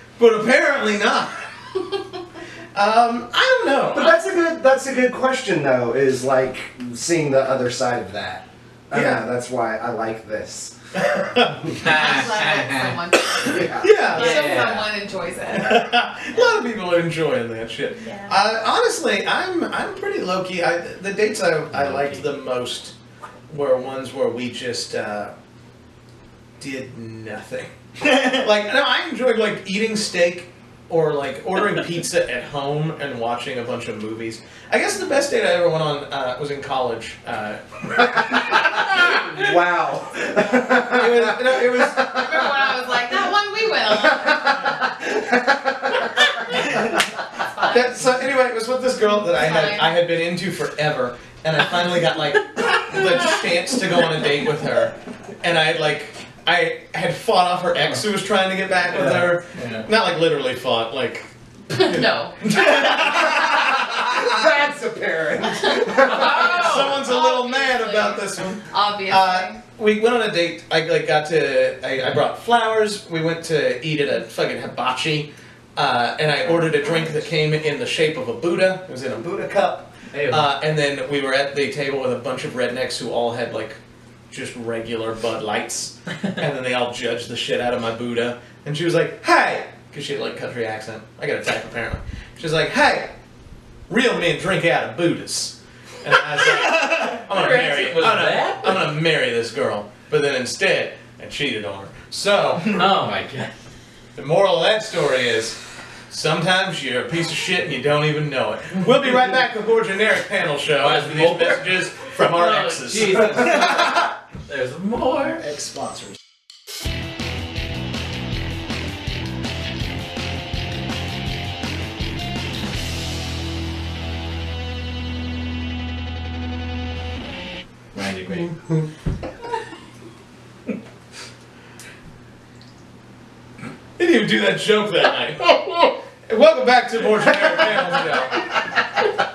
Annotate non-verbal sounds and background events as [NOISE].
but apparently not. um, I don't know. But that's a good. That's a good question, though. Is like seeing the other side of that. Uh, Yeah. that's why I [LAUGHS] like this. That's what I like someone. Yeah. yeah, Yeah. Yeah. Someone enjoys it. [LAUGHS] a lot of people are enjoying that shit. Yeah. Uh, honestly, I'm I'm pretty low key. I, the dates I, I liked the most were ones where we just uh, did nothing. [LAUGHS] like no, I enjoyed like eating steak or like ordering pizza at home and watching a bunch of movies. I guess the best date I ever went on uh, was in college. Uh, Wow. [LAUGHS] it was, no, it was Remember when I was like, that one we went [LAUGHS] on? That, so anyway, it was with this girl that I had Fine. I had been into forever, and I finally got like the chance to go on a date with her, and I had like I had fought off her ex who was trying to get back with her, Yeah. not like literally fought, like no. Oh. that's apparent. [LAUGHS] someone's a little mad obviously. about this one. Obviously. Uh, [LAUGHS] we went on a date. I like got to. I, I brought flowers. We went to eat at a fucking hibachi, uh, and I ordered a drink that came in the shape of a Buddha. It was in a Buddha cup. [LAUGHS] Hey, [LAUGHS] oh Uh, and then we were at the table with a bunch of rednecks who all had like just regular Bud [LAUGHS] Lights. and then they all judged the shit out of my Buddha. And she was like, hey! Because she had like country accent. I got a type apparently. She was like, hey! Real men drink out of Buddhas. And I was like, I'm gonna Her marry accent was I'm gonna- that? I'm gonna marry this girl. But then instead, I cheated on her. So Oh my god. the moral of that story is sometimes you're a piece of shit and you don't even know it. We'll be right back with more generic panel show after these More? messages from our Oh, exes. [LAUGHS] Jesus. There's more. Ex sponsors. Randy Great. Didn't even do that joke that night. And [LAUGHS] welcome back to more generic panel